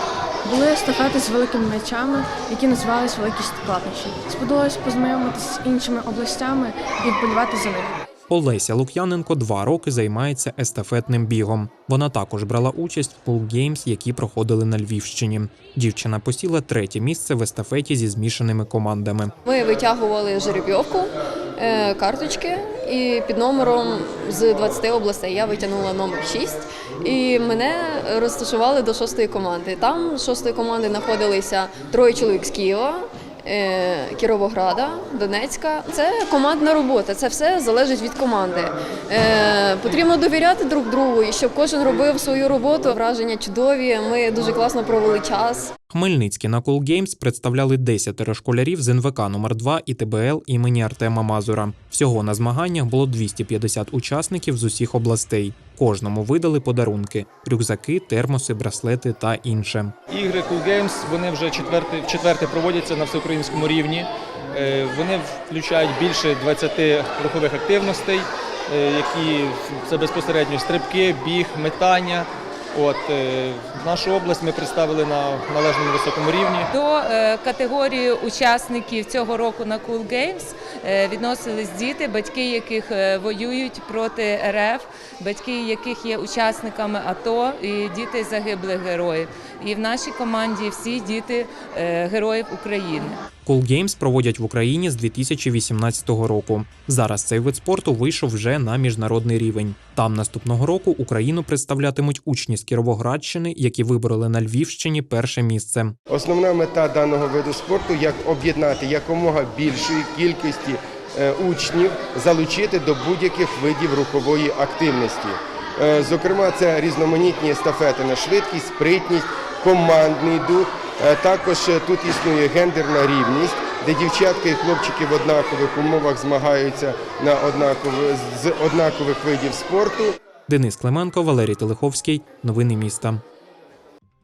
були естафети з великими м'ячами, які називались великі складнощі. Сподобалось познайомитися з іншими областями і вболівати за них. Олеся Лук'яненко два роки займається естафетним бігом. Вона також брала участь в Games, які проходили на Львівщині. Дівчина посіла третє місце в естафеті зі змішаними командами. Ми витягували жеребйовку, е, карточки, і під номером з 20 областей я витягнула номер 6. І мене розташували до шостої команди. Там шостої команди знаходилися троє чоловік з Києва. е, Кіровограда, Донецька. Це командна робота, це все залежить від команди. Е, потрібно довіряти друг другу, і щоб кожен робив свою роботу. Враження чудові. Ми дуже класно провели час. Хмельницькі на Cool Games представляли 10 школярів з НВК номер 2 і ТБЛ імені Артема Мазура. Всього на змаганнях було 250 учасників з усіх областей. Кожному видали подарунки: рюкзаки, термоси, браслети та інше. Ігри Cool Games вони вже четверте, четверте проводяться на всеукраїнському рівні. Е, Вони включають більше 20 рухових активностей, е, які це безпосередньо стрибки, біг, метання. От е, нашу область ми представили на належному високому рівні. До е, категорії учасників цього року на Cool Games е, відносились діти, батьки яких воюють проти РФ, батьки яких є учасниками АТО і діти загиблих героїв. І в нашій команді всі діти героїв України. Cool Games проводять в Україні з 2018 року. Зараз цей вид спорту вийшов вже на міжнародний рівень. Там наступного року Україну представлятимуть учні з Кіровоградщини, які вибороли на Львівщині перше місце. Основна мета даного виду спорту як об'єднати якомога більшої кількості е, учнів, залучити до будь-яких видів рухової активності. Е, Зокрема, це різноманітні естафети на швидкість, спритність, командний дух. Е, Також е, тут існує гендерна рівність, де дівчатки і хлопчики в однакових умовах змагаються на однакові, з однакових видів спорту. Денис Клименко, Валерій Телеховський. Новини міста.